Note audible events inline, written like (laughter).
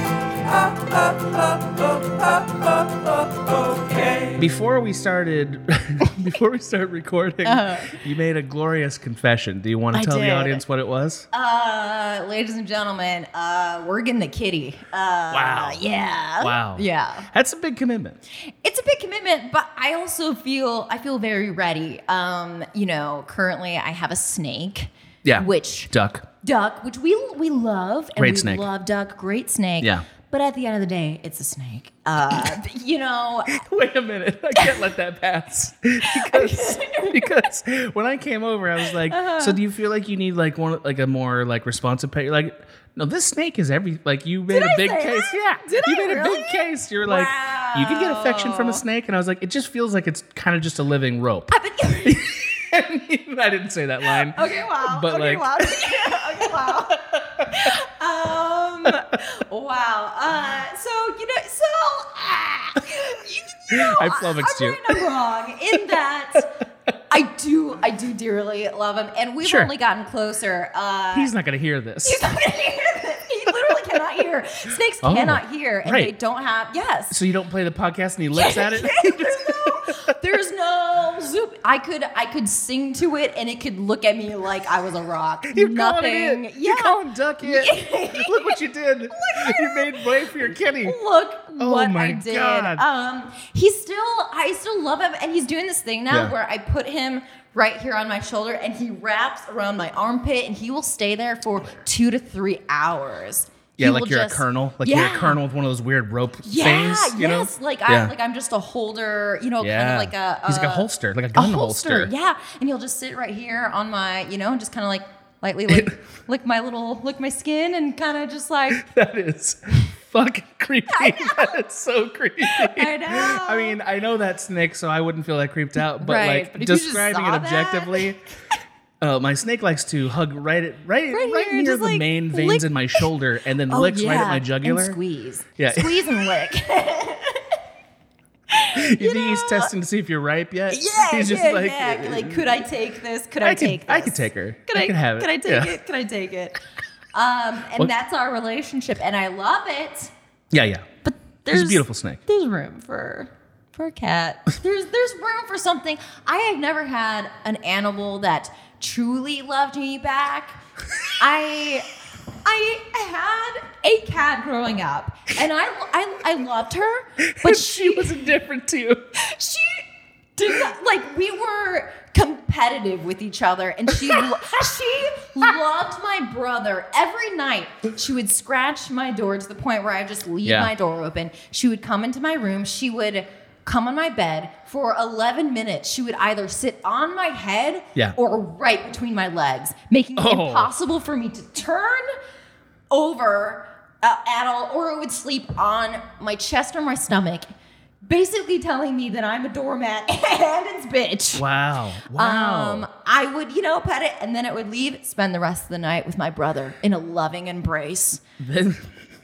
okay. Before we started, (laughs) before we start recording, you made a glorious confession. Do you want to Uh-huh. I tell the did. audience what it was? Uh, ladies and gentlemen, uh, we're getting the kitty. Uh, wow. yeah. Wow. Yeah. That's a big commitment. It's a big commitment, but I also feel I feel very ready. Um, you know, currently I have a snake. Yeah. Which Duck. (laughs) duck, which we we love and Great we snake. love duck, great snake. Yeah. But at the end of the day, it's a snake. Uh, (laughs) you know, Wait a minute. I can't let that (laughs) pass. (laughs) Because, because when I came over, I was like, Uh-huh. so do you feel like you need like one like a more like responsive pet? You're like, no, this snake is every like you made a I big say case. that? Yeah. Did you I made a really? big case. You're like, you could get affection from a Wow. snake. And I was like, it just feels like it's kind of just a living rope. (laughs) I've (laughs) been- I didn't say that line. Okay, wow. But okay, like wow. (laughs) okay, wow. um, wow. Uh, so you know, so uh, you, you know, (laughs) I flummoxed I'm you. right, I'm wrong in that. I do, I do dearly love him, and we've Sure. only gotten closer. Uh, (laughs) he's not gonna hear this. he's not gonna hear this. He literally cannot hear. Snakes Oh, cannot hear, and they right. don't have. (laughs) Yes. So you don't play the podcast and he looks at (laughs) it? (laughs) There's no zoop. I could I could sing to it and it could look at me like I was a rock. (laughs) You're calling Nothing. it. Yeah. You're calling duck it. (laughs) Look what you (laughs) did. you made way for your kitty. Look Oh what my I did. God. Um, he's still I still love him and he's doing this thing now Yeah. where I put him right here on my shoulder and he wraps around my armpit and he will stay there for two to three hours. Yeah, He like will you're just- a colonel. Like you're Yeah. a colonel with one of those weird rope Yeah, things. You know? yes. Like Yeah. I like I'm just a holder, you know, yeah. kind of like a, He's like a uh, holster, like a gun a holster, holster. Yeah, and he'll just sit right here on my, you know, and just kind of like lightly lick, (laughs) lick my little, lick my skin, and kind of just like, That is fucking (laughs) creepy. That is so creepy. I know. I mean, I know that's Nick, so I wouldn't feel that creeped out, but Right, like but if you just describing it saw that- (laughs) objectively. Uh, my snake likes to hug right at, right right, Right here, near just the like main lick- veins in my shoulder, and then (laughs) oh, licks right yeah, at my and jugular. squeeze, Yeah. (laughs) squeeze and lick. (laughs) You think he's testing to see if you're ripe yet? (laughs) yeah, he's just yeah, like, uh, yeah. Like, could I take this? Could I, I could- take this? I could take her. Could I I, could have it. Could I take Yeah. it? Could I (laughs) take it? Um, and What- that's our relationship, and I love it. yeah, yeah. But He's there's a beautiful snake. there's room for for a cat. There's (laughs) there's room for something. I have never had an animal that truly loved me back. I I had a cat growing up, and I I, I loved her, (laughs) but she was indifferent to (laughs) you. she did not, like we were competitive with each other and she lo- (laughs) she loved my brother every night she would scratch my door to the point where i just leave Yeah. my door open she would come into my room she would come on my bed for 11 minutes she would either sit on my head Yeah. or right between my legs making it Oh. impossible for me to turn over uh, at all, or it would sleep on my chest or my stomach, basically telling me that I'm a doormat (laughs) and it's bitch. Wow. Wow. Um, I would, you know, pet it, and then it would leave, spend the rest of the night with my brother in a loving embrace. (laughs) Then-